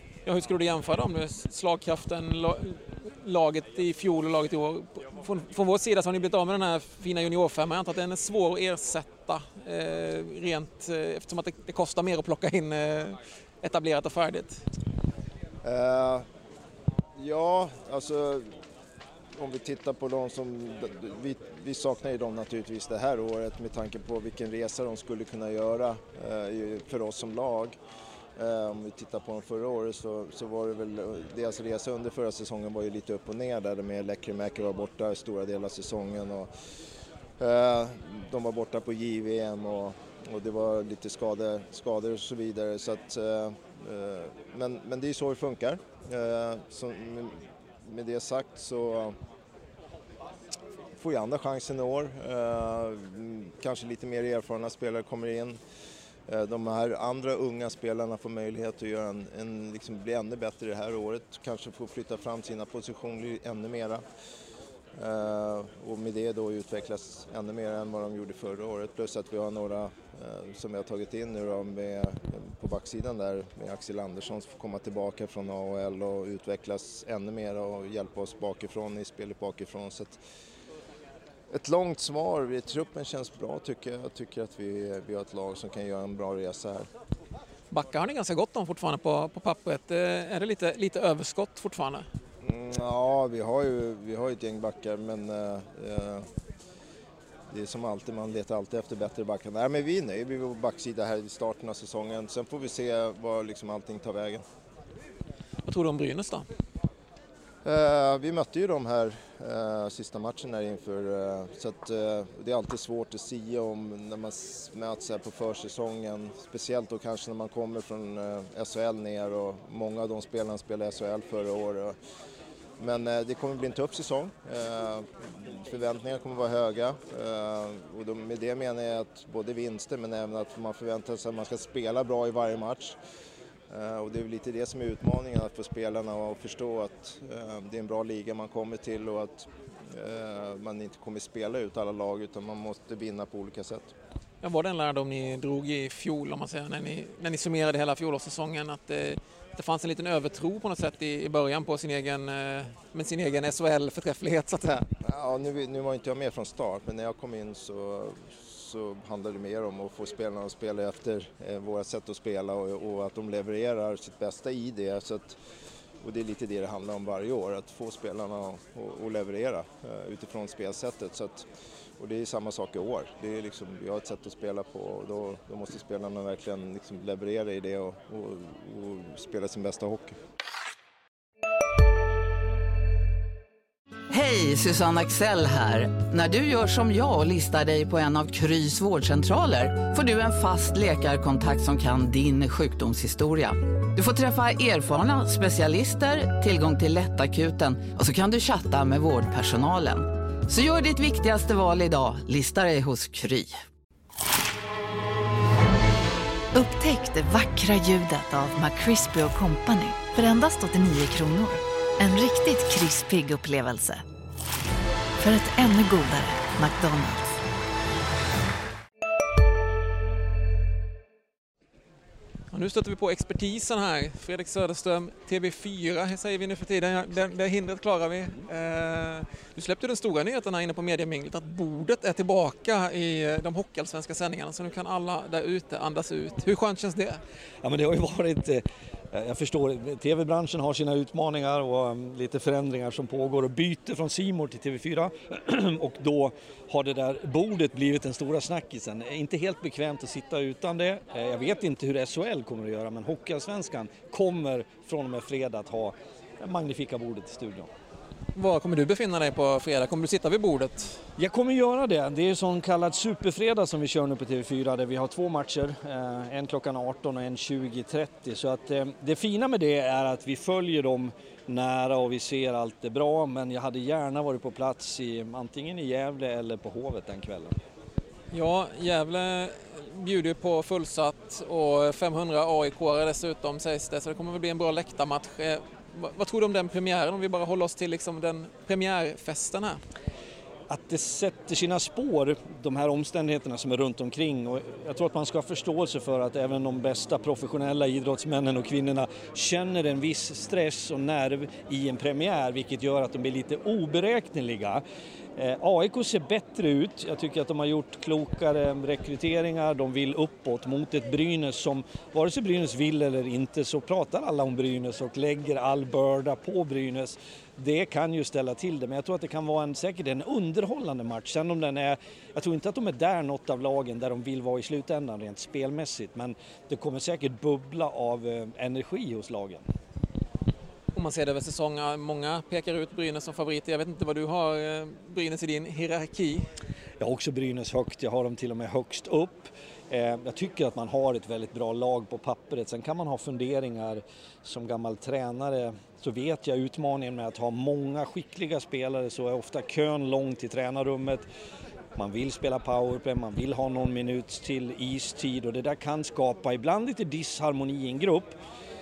Ja, hur skulle du jämföra dem? Slagkraften, laget i fjol och laget i år. Från, från vår sida så har ni blivit av med den här fina juniorfemman. Jag antar att den är svår att ersätta eh, rent eh, eftersom att det, det, kostar mer att plocka in eh, etablerat och färdigt. Uh, ja, alltså om vi tittar på de som, vi, vi saknar ju dem naturligtvis det här året med tanke på vilken resa de skulle kunna göra eh, för oss som lag. Eh, om vi tittar på dem förra året så, så var det väl, deras resa under förra säsongen var ju lite upp och ner där med Lekkerimäki var borta stora delar av säsongen och eh, de var borta på JVM och, och det var lite skador, skador och så vidare så att men, men det är så det funkar. Så, med det sagt så får ju andra chansen i år. Eh, kanske lite mer erfarna spelare kommer in. Eh, de här andra unga spelarna får möjlighet att göra en, en, liksom bli ännu bättre det här året. Kanske få flytta fram sina positioner ännu mera. Uh, och med det då utvecklas ännu mer än vad de gjorde förra året. Plus att vi har några uh, som vi har tagit in nu då med, på backsidan där med Axel Andersson som får komma tillbaka från AHL och utvecklas ännu mer och hjälpa oss bakifrån i spelet bakifrån. Så att, ett långt svar. Truppen känns bra tycker jag. Jag tycker att vi, vi har ett lag som kan göra en bra resa här. Backar har ni ganska gott om fortfarande på, på pappret. Eh, är det lite, lite överskott fortfarande? Mm, ja, vi har ju vi har ett gäng backar men uh, uh, det är som alltid, man letar alltid efter bättre backar. Nej, men vi är nöjda med vår backsida här i starten av säsongen. Sen får vi se var liksom allting tar vägen. Vad tror du om Brynäs då? Eh, vi mötte ju dem här eh, sista matchen här inför, eh, så att, eh, det är alltid svårt att säga om när man möts här på försäsongen. Speciellt då kanske när man kommer från eh, SHL ner och många av de spelarna spelade SHL förra året. Men eh, det kommer bli en tuff säsong. Förväntningarna kommer vara höga och med det menar jag att både vinster men även att man förväntar sig att man ska spela bra i varje match. Eh, och det är väl lite det som är utmaningen, att få spelarna att förstå att eh, det är en bra liga man kommer till och att eh, man inte kommer spela ut alla lag utan man måste vinna på olika sätt. Ja, var det en lärdom ni drog i fjol, om man säger, när ni, när ni summerade hela fjolårssäsongen? Att det, det fanns en liten övertro på något sätt i, i början på sin egen, med sin egen SHL-förträfflighet så att säga? Ja, nu, nu var inte jag med från start, men när jag kom in så, så handlar det mer om att få spelarna att spela efter eh, våra sätt att spela och, och, att de levererar sitt bästa i det. Så att, och det är lite det det handlar om varje år, att få spelarna att leverera eh, utifrån spelsättet. Så att, och det är samma sak i år. Det är liksom, vi har ett sätt att spela på och då, då måste spelarna verkligen liksom leverera i det och, och, och spela sin bästa hockey. Hej, Susanne Axel här. När du gör som jag och listar dig på en av Krys vårdcentraler får du en fast läkarkontakt som kan din sjukdomshistoria. Du får träffa erfarna specialister, tillgång till lättakuten och så kan du chatta med vårdpersonalen. Så gör ditt viktigaste val idag, lista dig hos Kry. Upptäck det vackra ljudet av McCrispy Company för endast 89 kronor. En riktigt krispig upplevelse. För ett ännu godare McDonalds. Och nu stöter vi på expertisen här. Fredrik Söderström, TV4 säger vi nu för tiden. Det, det hindret klarar vi. Eh, du släppte den stora nyheten här inne på Mediaminglet att bordet är tillbaka i de hockeyallsvenska sändningarna så nu kan alla där ute andas ut. Hur skönt känns det? Ja men det har ju varit eh, Eh, Eh, jag förstår, tv-branschen har sina utmaningar och mm, lite förändringar som pågår och byter från Simor till TV4 och då har det där bordet blivit den stora snackisen. Eh, inte helt bekvämt att sitta utan det. Eh, jag vet inte hur SHL kommer att göra men Hockeyallsvenskan kommer från och med fredag att ha det magnifika bordet i studion. Var kommer du befinna dig på fredag? Kommer du sitta vid bordet? Jag kommer göra det. Det är en sån kallad superfredag som vi kör nu på TV4 där vi har två matcher. Eh, en klockan 18 och en 20.30. Så att eh, det fina med det är att vi följer dem nära och vi ser allt det bra. Men jag hade gärna varit på plats i antingen i Gävle eller på Hovet den kvällen. Ja, Gävle bjuder på fullsatt och 500 aik dessutom sägs det, så det kommer väl bli en bra läktarmatch. Vad tror du om den premiären om vi bara håller oss till liksom den premiärfesten här? Att det sätter sina spår, de här omständigheterna som är runt omkring. Och jag tror att man ska ha förståelse för att även de bästa professionella idrottsmännen och kvinnorna känner en viss stress och nerv i en premiär, vilket gör att de blir lite oberäkneliga. Eh, AIK ser bättre ut. Jag tycker att de har gjort klokare rekryteringar. De vill uppåt mot ett Brynäs som, vare sig Brynäs vill eller inte, så pratar alla om Brynäs och lägger all börda på Brynäs. Det kan ju ställa till det, men jag tror att det kan vara en, säkert en underhållande match. Sen om den är, jag tror inte att de är där något av lagen där de vill vara i slutändan rent spelmässigt, men det kommer säkert bubbla av eh, energi hos lagen. Om man ser det över säsongen, många pekar ut Brynäs som favoriter. Jag vet inte vad du har eh, Brynäs i din hierarki? Jag har också Brynäs högt, jag har dem till och med högst upp. Eh, jag tycker att man har ett väldigt bra lag på pappret. Sen kan man ha funderingar som gammal tränare så vet jag utmaningen med att ha många skickliga spelare så är ofta kön lång till tränarrummet. Man vill spela powerplay, man vill ha någon minut till istid och det där kan skapa ibland lite disharmoni i en grupp.